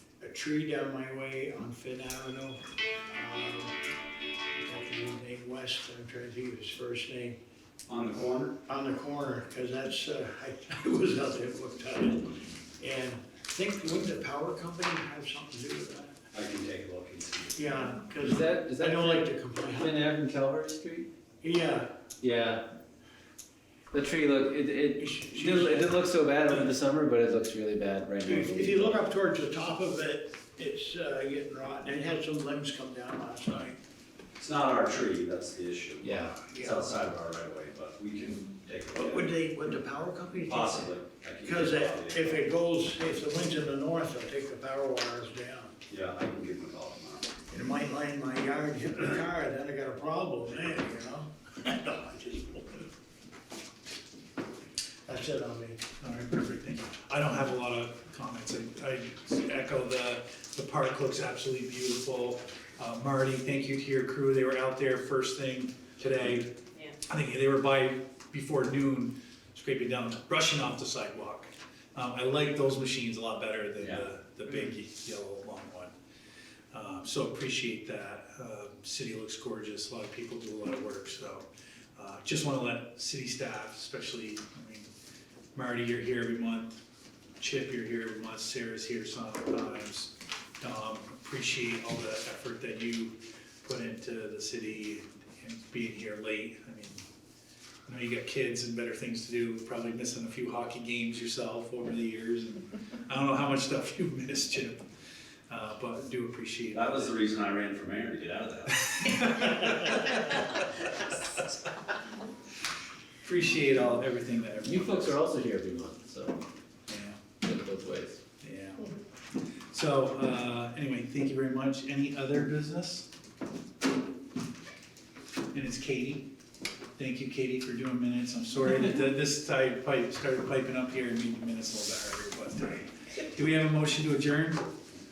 A tree down my way on Finn Avenue. um, Deputy named West, I'm trying to think of his first name, on the corner. on the corner, because that's, uh, I I was out there, looked at it. And think, wouldn't the power company have something to do with that? I can take a look and see. Yeah, Is because that, is I that don't like to complain. Finn Ave and Calvert Street? Yeah, Yeah. The tree look, it, it, She- it she's- didn't, it didn't look so bad over the summer, but it looks really bad right now. If if you look up towards the top of it, it's uh, getting rotten, it had some limbs come down last night. It's not our tree, that's the issue. Yeah, It's outside of our right of way, but we can take a But look. Would at it. they, would the power company? take it? Possibly. I can Because give it- them a call. if it goes, if the wind's in the north, it'll take the power wires down. Yeah, I can give them a call tomorrow. It might land my yard, hit my car, then I got a problem there, you know? No, I just- That's it on me. All right, perfect, thank you. I don't have a lot of comments, I- I echo the, the park looks absolutely beautiful. Uh, Marty, thank you to your crew, they were out there first thing today. Yeah. I think they were by before noon scraping down, brushing off the sidewalk. Um, I like those machines a lot better than the, the big yellow long one. Um, so appreciate that, uh, city looks gorgeous, a lot of people do a lot of work, so. Uh, just wanna let city staff, especially, I mean, Marty, you're here every month. Chip, you're here every month. Sarah's here sometimes. Um, appreciate all the effort that you put into the city and being here late. I mean, I know you got kids and better things to do, probably missing a few hockey games yourself over the years. and I don't know how much stuff you've missed, Chip, uh, but do appreciate it. That was the reason I ran for mayor, to get out of that. Appreciate all, everything that you everyone. folks does. are also here every month, so Yeah. look both ways. Yeah. So, uh, anyway, thank you very much. Any other business? And it's Katie. Thank you, Katie, for doing minutes. I'm sorry that that this type pipe started piping up here and made the minutes a little bit harder, but uh, do we have a motion to adjourn?